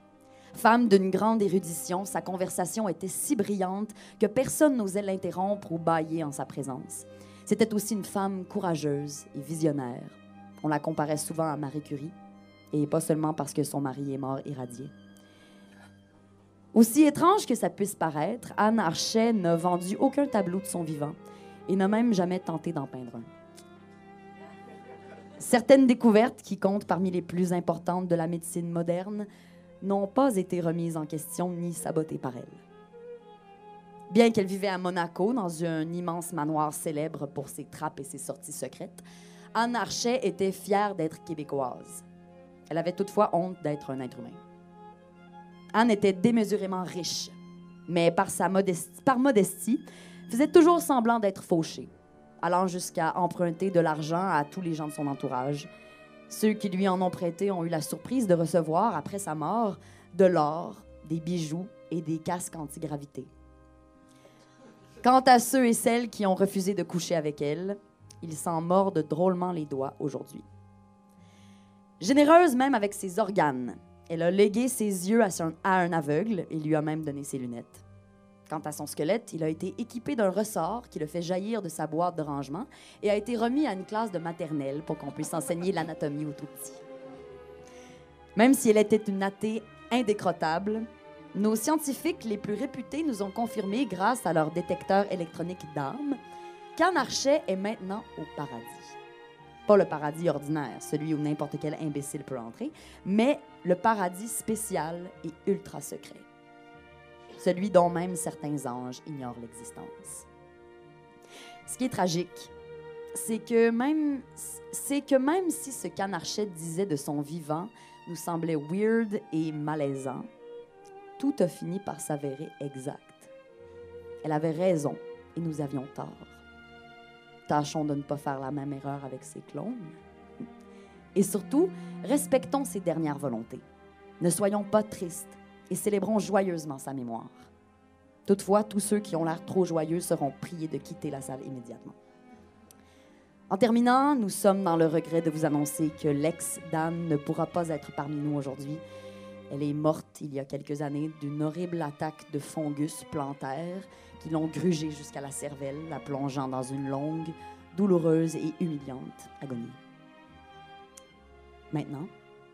Femme d'une grande érudition, sa conversation était si brillante que personne n'osait l'interrompre ou bâiller en sa présence. C'était aussi une femme courageuse et visionnaire. On la comparait souvent à Marie Curie, et pas seulement parce que son mari est mort irradié. Aussi étrange que ça puisse paraître, Anne Archet n'a vendu aucun tableau de son vivant et n'a même jamais tenté d'en peindre un. Certaines découvertes qui comptent parmi les plus importantes de la médecine moderne n'ont pas été remises en question ni sabotées par elle. Bien qu'elle vivait à Monaco, dans un immense manoir célèbre pour ses trappes et ses sorties secrètes, Anne Archet était fière d'être québécoise. Elle avait toutefois honte d'être un être humain. Anne était démesurément riche, mais par, sa modestie, par modestie, faisait toujours semblant d'être fauchée, allant jusqu'à emprunter de l'argent à tous les gens de son entourage. Ceux qui lui en ont prêté ont eu la surprise de recevoir, après sa mort, de l'or, des bijoux et des casques antigravité. Quant à ceux et celles qui ont refusé de coucher avec elle, ils s'en mordent drôlement les doigts aujourd'hui. Généreuse même avec ses organes, elle a légué ses yeux à, son- à un aveugle et lui a même donné ses lunettes. Quant à son squelette, il a été équipé d'un ressort qui le fait jaillir de sa boîte de rangement et a été remis à une classe de maternelle pour qu'on puisse enseigner l'anatomie aux tout petits. Même si elle était une athée indécrottable, nos scientifiques les plus réputés nous ont confirmé, grâce à leur détecteur électronique d'âme, qu'Anne Archet est maintenant au paradis pas le paradis ordinaire, celui où n'importe quel imbécile peut entrer, mais le paradis spécial et ultra secret, celui dont même certains anges ignorent l'existence. Ce qui est tragique, c'est que même c'est que même si ce qu'Anarchet disait de son vivant nous semblait weird et malaisant, tout a fini par s'avérer exact. Elle avait raison et nous avions tort. Tâchons de ne pas faire la même erreur avec ses clones. Et surtout, respectons ses dernières volontés. Ne soyons pas tristes et célébrons joyeusement sa mémoire. Toutefois, tous ceux qui ont l'air trop joyeux seront priés de quitter la salle immédiatement. En terminant, nous sommes dans le regret de vous annoncer que l'ex d'Anne ne pourra pas être parmi nous aujourd'hui. Elle est morte il y a quelques années d'une horrible attaque de fungus plantaire qui l'ont grugée jusqu'à la cervelle, la plongeant dans une longue, douloureuse et humiliante agonie. Maintenant,